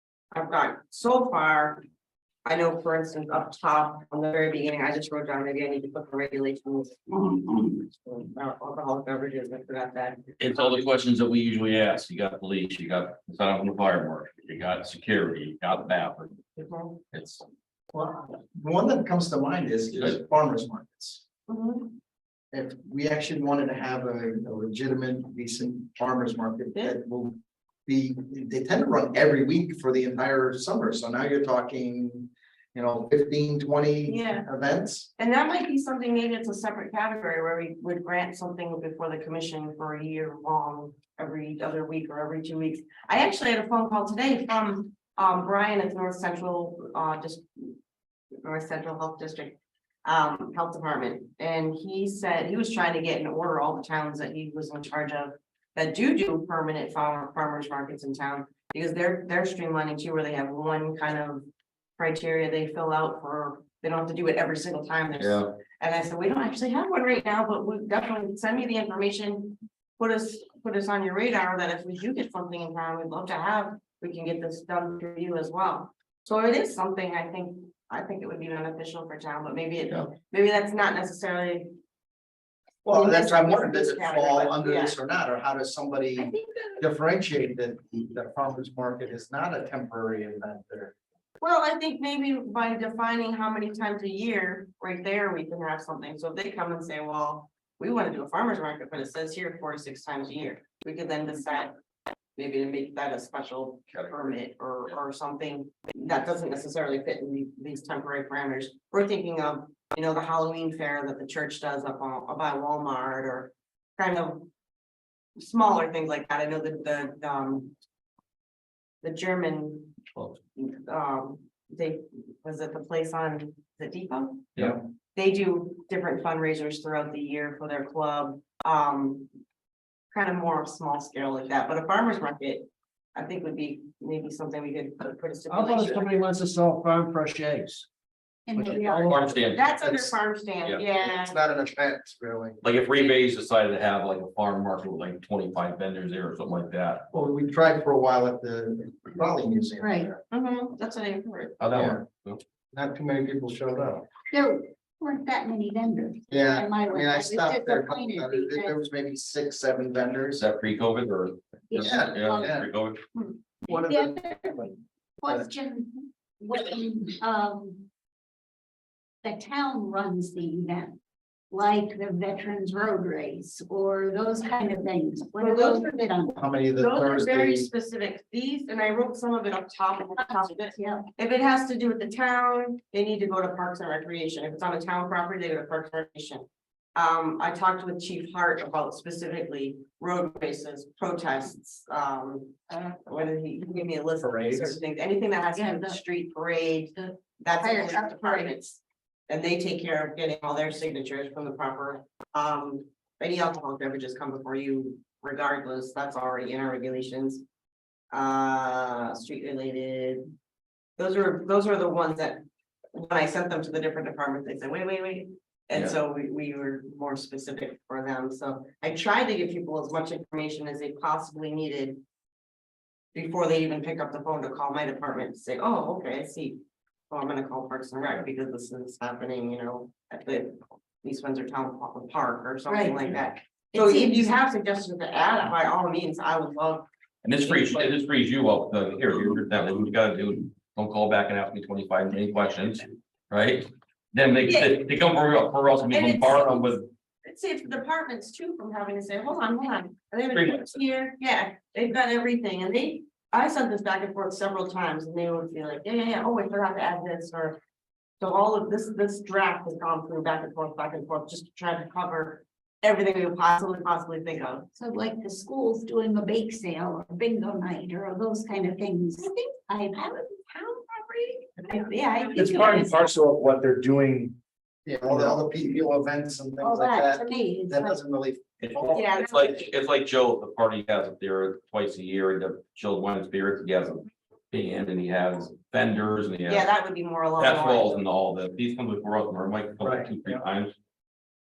I've got so far. I know, for instance, up top, on the very beginning, I just wrote down, maybe I need to put the regulations Mhm. on alcoholic beverages, I forgot that. It's all the questions that we usually ask. You got police, you got, it's not on the fire marshal, you got security, you got that. Mhm. It's, Well, one that comes to mind is, is farmers markets. If we actually wanted to have a a legitimate decent farmers market that will be, they tend to run every week for the entire summer. So now you're talking, you know, 15, 20 Yeah. events. And that might be something, maybe it's a separate category where we would grant something before the commission for a year long, every other week or every two weeks. I actually had a phone call today from um Brian at North Central, uh, just. North Central Health District, um, Health Department, and he said he was trying to get in order all the towns that he was in charge of. That do do permanent farmer farmers markets in town, because they're they're streamlining too, where they have one kind of. Criteria they fill out for, they don't have to do it every single time. There's yeah, and I said, we don't actually have one right now, but we definitely send me the information. Put us, put us on your radar that if we do get something in town, we'd love to have, we can get this done through you as well. So it is something I think, I think it would be beneficial for town, but maybe it, Yeah. maybe that's not necessarily. Well, Yeah, that's, what that's- I'm wondering, does it that's- fall yeah. under this or not? Or how does I somebody think uh, that, differentiate that the farmers market is not a temporary event there? well, I think maybe by defining how many times a year, right there, we can have something. So if they come and say, well, we want to do a farmer's market, but it says here four to six times a year, we could then decide. Maybe to make that a special permit or, or something that doesn't necessarily fit in the- these temporary parameters. We're thinking of, you know, the Halloween fair that the church does up on, up by Walmart or kind of smaller things like that. I know that the, um, the German, um, they, was it the place on the depot? Yeah. They do different fundraisers throughout the year for their club, um, kind of more small scale like that, but a farmer's market, I think would be maybe something we could put- put a How about if stipulation. somebody wants to sell farm fresh eggs? And Which is we are- all- farm stand. That's under That's- farm stand, yeah. It's not an event, really. Like if Rebays decided to have like a farm market with like twenty-five vendors there or something like that. Well, we tried for a while at the Raleigh Museum. Right. there. Mhm, that's what I heard. How that Yeah. work? Not too many people showed up. There weren't that many vendors. Yeah, in my I way. mean, I I was stopped there. a couple disappointed times. There there because- was maybe six, seven Is vendors. that pre-COVID or? Yeah, yeah. Pre-COVID? One of The the, other Question, when, um. The town runs the event, like the Veterans Road Race or those kind of things. What are Well, those those forbid on? how many of the Those are very Thursdays? specific, these, and I wrote some of it up top. at the top of it. Yeah, If it has to do with the town, they need to go to Parks and Recreation. If it's on a town property, they go to Parks and Recreation. Um, I talked with Chief Hart about specifically road races, protests, um, uh, what did he, he gave me a list of Parades. certain things, anything that has to do with the Yeah. street parade. The That's fire all truck departments. And they take care of getting all their signatures from the proper, um, any alcoholic beverages come before you regardless, that's already in our regulations. Uh, street related. Those are, those are the ones that, when I sent them to the different departments, they said, wait, wait, wait. And Yeah. so we, we were more specific for them, so I tried to give people as much information as they possibly needed. Before they even pick up the phone to call my department to say, oh, okay, I see. Well, I'm gonna call Parks and Rec because this is happening, you know, at the East Windsor Town Pa- Park or something Right. like that. It So if seems- you have suggestions to add, by all means, I would love, And this frees, and this frees you up, the, here, you're, that, what you gotta do, don't call back and ask me twenty-five million questions, right? Then they, they they come for, us- for us, and we And it's- bombard them with, it saves the departments too from having to say, hold on, hold on. Are they Three having minutes. kids here? Yeah, they've got everything and they, I sent this back and forth several times and they would be like, yeah, yeah, yeah, oh, I forgot to add this or. So all of this, this draft has gone through back and forth, back and forth, just to try to cover everything we could possibly, possibly think of. So like the schools doing a bake sale or bingo night or those kind of things. I think I haven't town I- property. Yeah. I think It's it part and is. parcel of what they're doing. Yeah, all the, all the PPO events and All things like that that. to me is That like, doesn't really, Yeah. it's like, it's like Joe, at the party he has up there twice a year, and the chilled wine and spirits, he has a band, and he has vendors, and he Yeah, has, that would be more along. the that lines. falls into all the, these come before us, and our mic Right, comes two, three times.